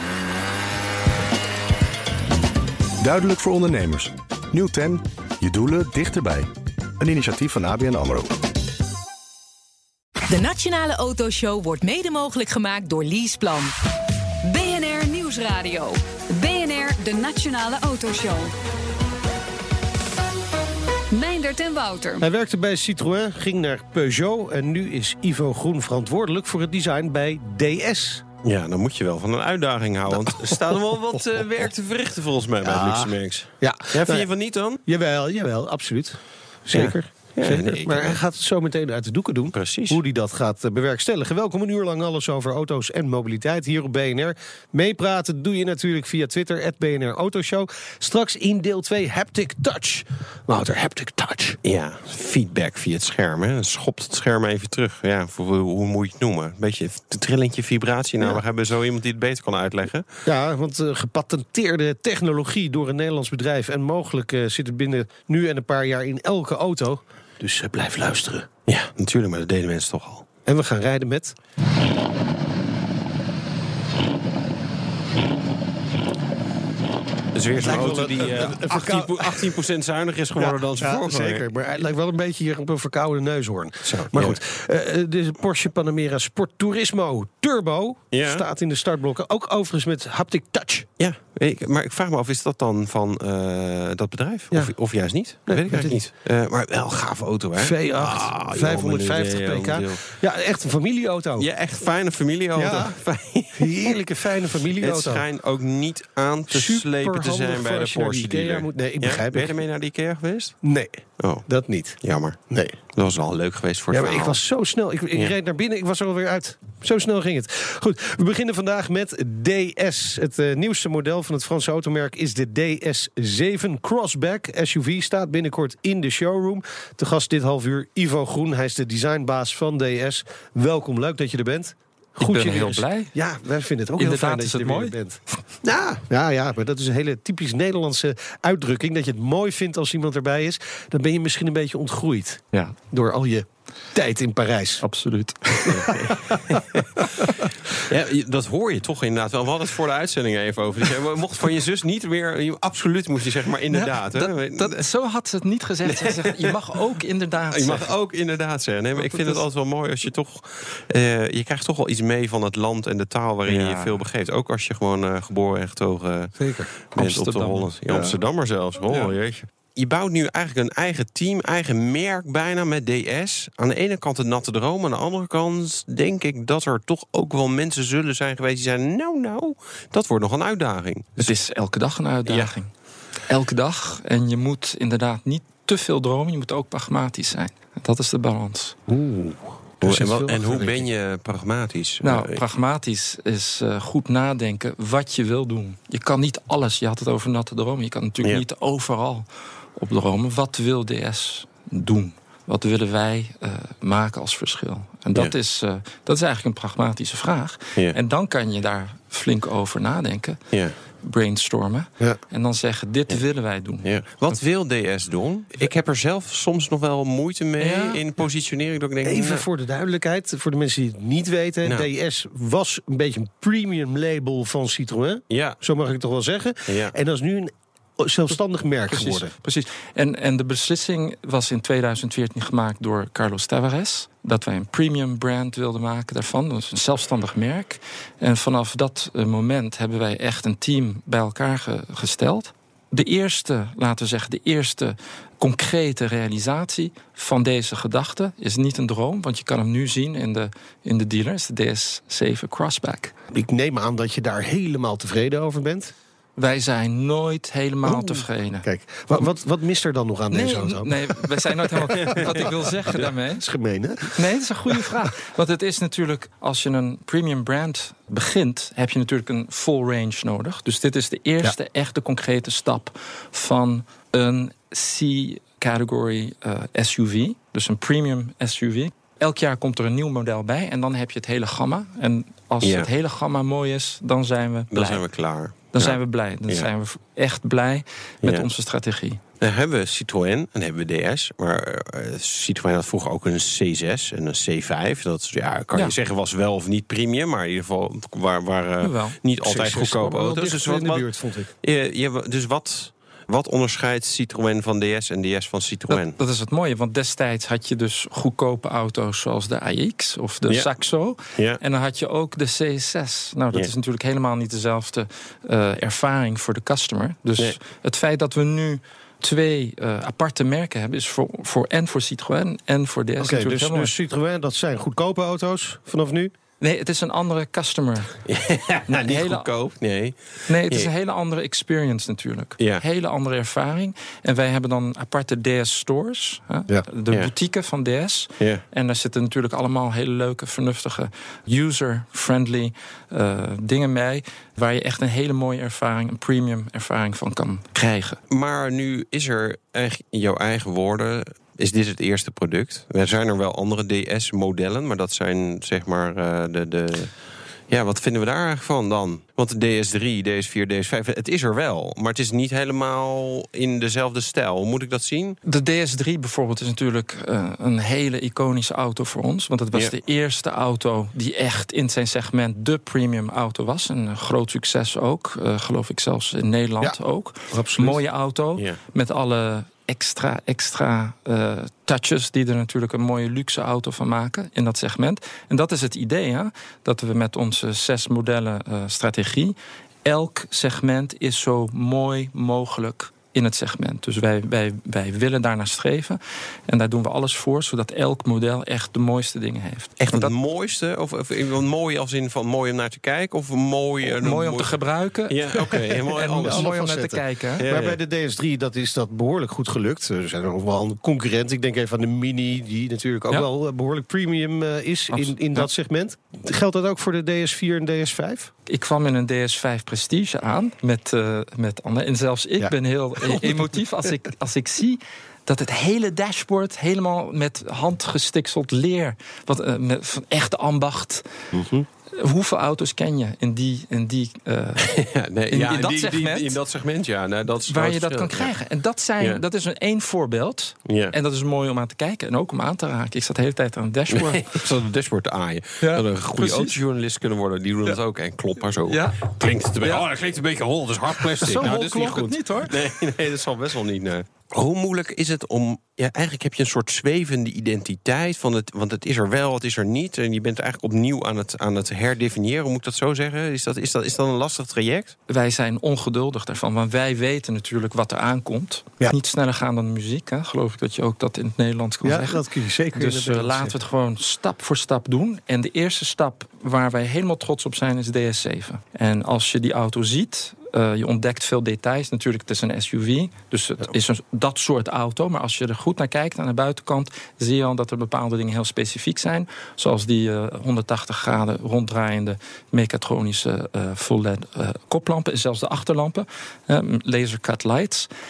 Duidelijk voor ondernemers. Nieuw 10. Je doelen dichterbij. Een initiatief van ABN AMRO. De Nationale Autoshow wordt mede mogelijk gemaakt door Leaseplan. BNR Nieuwsradio. BNR, de Nationale Autoshow. Meindert en Wouter. Hij werkte bij Citroën, ging naar Peugeot en nu is Ivo Groen verantwoordelijk voor het design bij DS. Ja, dan moet je wel van een uitdaging houden. Want er staat er wel wat uh, werk te verrichten volgens mij bij Ja. Luxemburgs. Ja, Ja, vind Nou, je van niet dan? Jawel, jawel, absoluut. Zeker. Ja, Nee, maar hij gaat het zo meteen uit de doeken doen. Precies. Hoe hij dat gaat eh, bewerkstelligen. Welkom een uur lang alles over auto's en mobiliteit hier op BNR. Meepraten doe je natuurlijk via Twitter, at BNR Autoshow. Straks in deel 2 Haptic Touch. Wouter, Haptic Touch. Ja, feedback via het scherm. Hè. Schopt het scherm even terug. Ja, voor, hoe- hoe moet je het noemen? Een beetje een trillentje vibratie. Nou, Ja. we hebben zo iemand die het beter kan uitleggen. Ja, want eh, gepatenteerde technologie door een Nederlands bedrijf. En mogelijk eh, zit het binnen nu en een paar jaar in elke auto. Dus eh, blijf luisteren. Ja, natuurlijk, maar dat deden mensen toch al. En we gaan rijden met... Dus weer zo'n auto die eh, een- een 18, verkou- 18% zuiniger is geworden dan zijn ja, vorige. zeker. Maar hij lijkt wel een beetje hier op een verkoude neushoorn. Zo, maar ja. goed, eh, eh, de Porsche Panamera Sport Turismo Turbo staat in de startblokken. Ook overigens met haptic touch. Ja, maar ik vraag me af, is dat dan van eh, dat bedrijf? Of, of juist niet? Dat Nee, weet ik eigenlijk niet. Eh, maar wel een gave auto, hè? V8, Ah, joh, 550 maar dit, pk. eh, Ja, echt een familieauto. Ja, echt fijne familieauto. Heerlijke, fijne Het familieauto. schijnt ook niet aan te slepen te zijn bij de Porsche Ikea dealer. moet. Nee, ik Ja? begrijp Ben je ermee naar de Ikea geweest? Nee, Oh, dat niet. jammer. Nee. Dat was wel leuk geweest voor Ja, maar ik was zo snel. Ik, ik Ja. reed naar binnen, ik was er alweer uit. Zo snel ging het. Goed, we beginnen vandaag met DS. Het eh, nieuwste model van het Franse automerk is de DS7 Crossback SUV. Staat binnenkort in de showroom. Te gast dit half uur Ivo Groen. Hij is de designbaas van DS. Welkom, leuk dat je er bent. Goed ben je heel eens- blij. Ja, wij vinden het ook Inderdaad heel fijn dat je er weer mooi. bent. Ja, ja, ja, maar dat is een hele typisch Nederlandse uitdrukking. Dat je het mooi vindt als iemand erbij is. Dan ben je misschien een beetje ontgroeid Ja, door al je tijd in Parijs. absoluut. Ja, dat hoor je toch inderdaad wel. We hadden het voor de uitzending even over. Dus je mocht van je zus niet meer... je- Absoluut moest je zeggen, maar inderdaad. hè? Dat, dat, zo had ze het niet gezegd. Ze zegt, je mag ook inderdaad Je mag zeggen. ook inderdaad zeggen. Nee, maar ik vind het altijd wel mooi als je toch... eh, je krijgt toch wel iets mee van het land en de taal waarin je Ja. je veel begeeft. Ook als je gewoon eh, geboren en getogen Zeker. bent op de Amsterdammer. Holland. Ja, Amsterdammer zelfs. Oh, Ja. jeetje. Je bouwt nu eigenlijk een eigen team, eigen merk bijna met DS. Aan de ene kant een natte droom. Aan de andere kant denk ik dat er toch ook wel mensen zullen zijn geweest... die zeiden, nou, nou, dat wordt nog een uitdaging. Het is elke dag een uitdaging. Elke dag. En je moet inderdaad niet te veel dromen. Je moet ook pragmatisch zijn. Dat is de balans. Oeh. En, wat- veel en hoe ben je pragmatisch? Nou, Eh, pragmatisch is eh, goed nadenken wat je wil doen. Je kan niet alles. Je had het over natte dromen. Je kan natuurlijk Ja. niet overal op dromen. Wat wil DS doen? Wat willen wij eh, maken als verschil? En dat, Ja. is, eh, dat is eigenlijk een pragmatische vraag. Ja. En dan kan je daar flink over nadenken, ja, brainstormen. Ja. En dan zeggen, dit willen wij doen. ja. Wat wil DS doen? Ik heb er zelf soms nog wel moeite mee Ja. in positionering. Dat ik denk, Even nou, voor de duidelijkheid, voor de mensen die het niet weten. Nou. DS was een beetje een premium label van Citroën. Ja, Zo mag ik het toch wel zeggen. ja. En dat is nu een zelfstandig merk Precies, geworden. precies. En, en de beslissing was in 2014 gemaakt door Carlos Tavares. Dat wij een premium brand wilden maken daarvan. Is een zelfstandig merk. En vanaf dat eh, moment hebben wij echt een team bij elkaar ge- gesteld. De eerste, laten we zeggen, de eerste concrete realisatie van deze gedachte is niet een droom. Want je kan hem nu zien in de, in de dealers, de DS7 Crossback. Ik neem aan dat je daar helemaal tevreden over bent. Wij zijn nooit helemaal Oeh. tevreden. Kijk, wat, wat, wat mist er dan nog aan deze Nee, auto? nee, we zijn nooit helemaal. Wat ik wil zeggen daarmee. Dat is gemeen, hè? Nee, dat is een goede vraag. Want het is natuurlijk, als je een premium brand begint, heb je natuurlijk een full range nodig. Dus dit is de eerste echte concrete stap van een C-category eh, SUV. Dus een premium SUV. Elk jaar komt er een nieuw model bij en dan heb je het hele gamma. En als Ja. het hele gamma mooi is, dan zijn we blij. Dan zijn we klaar. Dan Ja. zijn we blij. Dan Ja. zijn we echt blij met Ja. onze strategie. Dan hebben we Citroën en hebben we DS. Maar eh, Citroën had vroeger ook een C6 en een C5. Dat ja, kan Ja. je zeggen was wel of niet premium. Maar in ieder geval waar, waar eh, niet altijd C6 goedkope auto's. Dus in wat, de buurt, vond ik. eh, je- dus wat, wat onderscheidt Citroën van DS en DS van Citroën? Dat, dat is het mooie, want destijds had je dus goedkope auto's zoals de AX of de Ja. Saxo. ja. En dan had je ook de CS6. Nou, dat Ja. is natuurlijk helemaal niet dezelfde eh, ervaring voor de customer. Dus Nee. het feit dat we nu twee eh, aparte merken hebben, is voor, voor en voor Citroën en voor DS Oké, dus, dus Citroën, dat zijn goedkope auto's vanaf nu. Nee, het is een andere customer. Nou, niet hele- goedkoop, nee. Nee, het is een hele andere experience natuurlijk. Ja. Hele andere ervaring. En wij hebben dan aparte DS-stores. Ja. De Ja. boutique van DS. Ja. En daar zitten natuurlijk allemaal hele leuke, vernuftige, user-friendly eh, dingen bij. Waar je echt een hele mooie ervaring, een premium ervaring van kan krijgen. Maar nu is er in jouw eigen woorden. Is dit het eerste product? Er zijn er wel andere DS-modellen, maar dat zijn zeg maar eh, de, de. Ja, wat vinden we daar eigenlijk van dan? Want de DS3, DS4, DS5, het is er wel. Maar het is niet helemaal in dezelfde stijl. Hoe moet ik dat zien? De DS3 bijvoorbeeld is natuurlijk eh, een hele iconische auto voor ons. Want het was Ja. de eerste auto die echt in zijn segment de premium auto was. Een groot succes ook. eh, geloof ik zelfs in Nederland Ja, ook. Absoluut. Mooie auto. Ja. Met alle extra, extra eh, touches die er natuurlijk een mooie luxe auto van maken in dat segment. En dat is het idee, hè? dat we met onze zes modellen eh, strategie elk segment is zo mooi mogelijk in het segment. Dus wij, wij, wij willen daar naar streven. En daar doen we alles voor, zodat elk model echt de mooiste dingen heeft. Echt het dat, mooiste? Of, of mooi als in van mooi om naar te kijken? Of mooi... mooi om te gebruiken. Ja, oké. mooi en alles. mooi om naar te kijken. Ja, maar ja. bij de DS3 dat is dat behoorlijk goed gelukt. Er zijn er nog wel een concurrent. Ik denk even aan de Mini, die natuurlijk ook Ja. wel eh, behoorlijk premium eh, is in, Absoluut, in ja. dat segment. Geldt dat ook voor de DS4 en DS5? Ik kwam in een DS5 Prestige aan met, eh, met Anne. En zelfs ik Ja. ben heel emotief als ik, als ik zie dat het hele dashboard helemaal met handgestikseld leer. Wat, eh, met, van echte ambacht. Hoeveel auto's ken je in die, in die eh, Ja, nee, In- ja, in dat die- die- segment? in dat segment, ja. Nou, dat is waar je dat kan krijgen? En dat, zijn, Ja. dat is een één voorbeeld. Ja. En dat is mooi om aan te kijken en ook om aan te raken. Ik zat de hele tijd aan het dashboard. Nee, ik zat het dashboard te aaien. Ja, dat een goede autojournalist kunnen worden. Die doen dat ook. En klopt maar zo. Ja. Klinkt het een beetje... Ja. Oh, dat klinkt een beetje hol. Dat is hard plastic. Zo nou, hol dat is niet klonk het niet, hoor. Nee, nee, dat zal best wel niet. Nee. Hoe moeilijk is het om... Ja, eigenlijk heb je een soort zwevende identiteit. Van het, want het is er wel, het is er niet. En je bent eigenlijk opnieuw aan het, aan het herdefiniëren. Moet ik dat zo zeggen? Is dat, is, dat, is dat een lastig traject? wij zijn ongeduldig daarvan. Want wij weten natuurlijk wat er aankomt. Ja. Niet sneller gaan dan de muziek. Hè? Geloof ik dat je ook dat in het Nederlands kan Ja, zeggen. dat kun je zeker Dus eh, laten we het gewoon stap voor stap doen. En de eerste stap waar wij helemaal trots op zijn is DS7. En als je die auto ziet, eh, je ontdekt veel details. Natuurlijk, het is een SUV, dus het is een, dat soort auto. Maar als je er goed naar kijkt aan de buitenkant... zie je al dat er bepaalde dingen heel specifiek zijn. Zoals die eh, 180 graden ronddraaiende mechatronische eh full LED eh, koplampen. En zelfs de achterlampen, eh, laser cut lights.